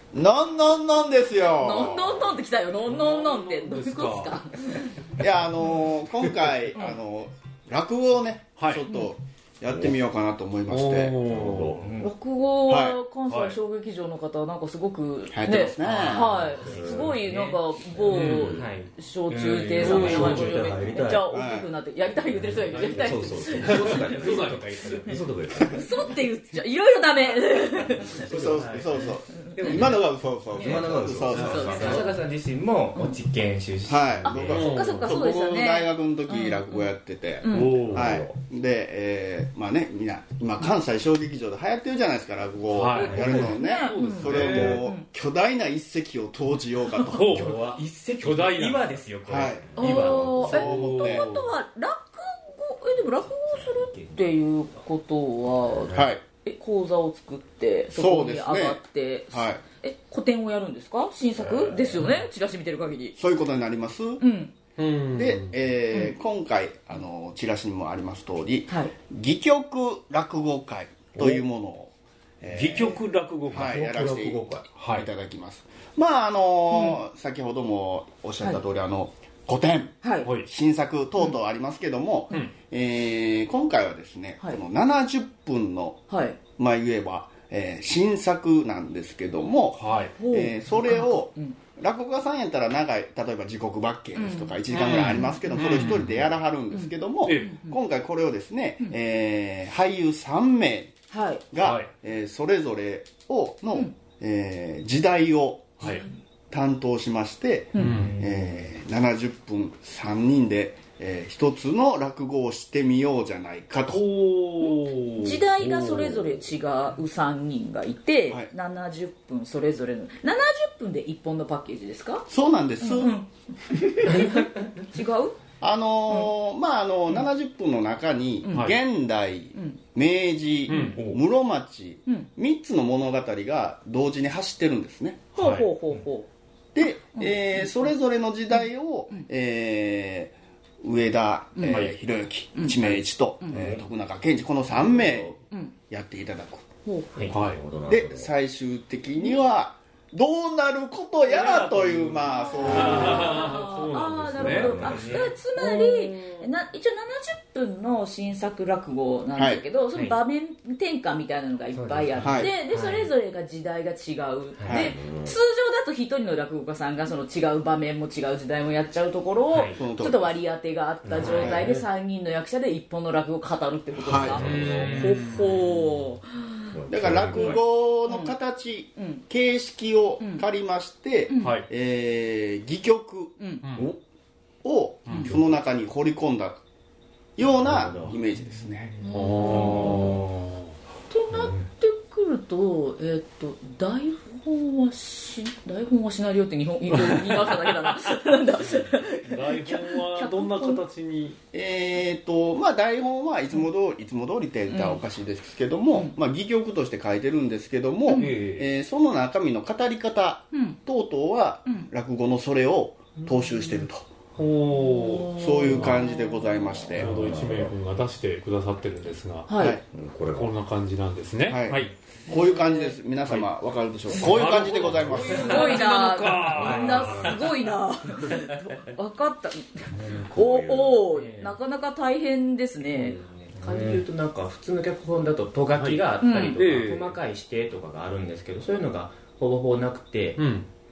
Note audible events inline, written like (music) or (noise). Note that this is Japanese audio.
なんなんなんですよのんのんのんってきたよのんのんのんってどういうことですか (laughs) いやあのー今回、あのー落語をね、はいちょっとやってみようかなと思いまして、おー落語はは関西小劇場の方はなんかすごく流行ってますねはい、すごいなんか某はい。小中亭さんの名前もうんはいめっちゃ大きくなってやりたい言ってる人がいるやりたいそうそうそう嘘とかじゃない嘘だとか言ってる嘘とか言ってない嘘って言っちゃいろいろダ (laughs) メそうそうそうそう今のが嘘そうそう今のが嘘そうそうそうそう坂田さん自身も実験修士。はいあ僕はそっかそっかそうですよ僕の大ね学の時落語やってて、うんおーはい、で、えーまあねみんな今関西小劇場で流行ってるじゃないですか落語をはいやるのね、うんそれをもう、巨大な一石を投じようかとほう今日は一石巨大な今ですよ。これはいあ今のーえそう思とっていうことは落語えでも落語をするっていうことははいえ講座を作ってそこに上そうですねがって、はいえ個展をやるんですか新作ですよねチラシ見てる限りそういうことになります、うんうんで、えー今回あのチラシにもあります通り、はい戯曲落語会というものを、えー戯曲落語はい、会やらせてい落語会はいただきます、まああのー先ほどもおっしゃった通り、あの古典はいはい新作等々ありますけども、んえー今回はですね、はいこの70分のはいまあ言えば、えー新作なんですけども、はいえーそれをうん落語家さんやったら長い例えば時刻ばっけですとか1時間ぐらいありますけどもそれを一人でやらはるんですけどもうんえ今回これをですねえー俳優3名はいがはいえーそれぞれをのんえー時代をはい担当しましてうんえー70分3人でえー一つの落語をしてみようじゃないかとおー時代がそれぞれ違う3人がいて、はい70分それぞれの70分で1本のパッケージですかそうなんです違うあのーまああの70分の中に、はい現代、ん明治、うん室町、うん3つの物語が同時に走ってるんですねほうほうほうほで、えーそれぞれの時代を、えー上田、えはーいひろゆき知名一と、えー徳永健二この3名ううんやっていただく、ほうはい。ははいい。で最終的にはどうなることやらというまあそういうあーそうなんであーなすねるほどあだからつまりな一応70分の新作落語なんだけど、その場面転換みたいなのがいっぱいあって、はいでそれぞれが時代が違う、はいで通常だと一人の落語家さんがその違う場面も違う時代もやっちゃうところを、はいちょっと割り当てがあった状態で3人の役者で一本の落語を語るってことですか、はいほほだから落語の形、うん形式を借りまして、はいえー、戯曲うんをその中に掘り込んだようななるほどイメージですね、ってなってくると,、えー、と台本はし台本はシナリオって日本言い直しただけだな (laughs) なんだ台本はどんな形にえーとまあ、台本はいつも通りいつも通りって言ったらおかしいですけども、まあ、戯曲として書いてるんですけども、んえーその中身の語り方うん等々はうん落語のそれを踏襲してると、ほそういう感じでございましうてちょうど一名君が出してくださってるんですがはい、はいこれがこんな感じなんですねはいこういう感じです皆様わかるでしょうか、こういう感じでございますすごいなみんなすごいな分かったおおーなかなか大変ですね、感じで言うとなんか普通の脚本だととがきがあったりとか、はいうんええ細かい指定とかがあるんですけどそういうのがほぼほぼなくて、うん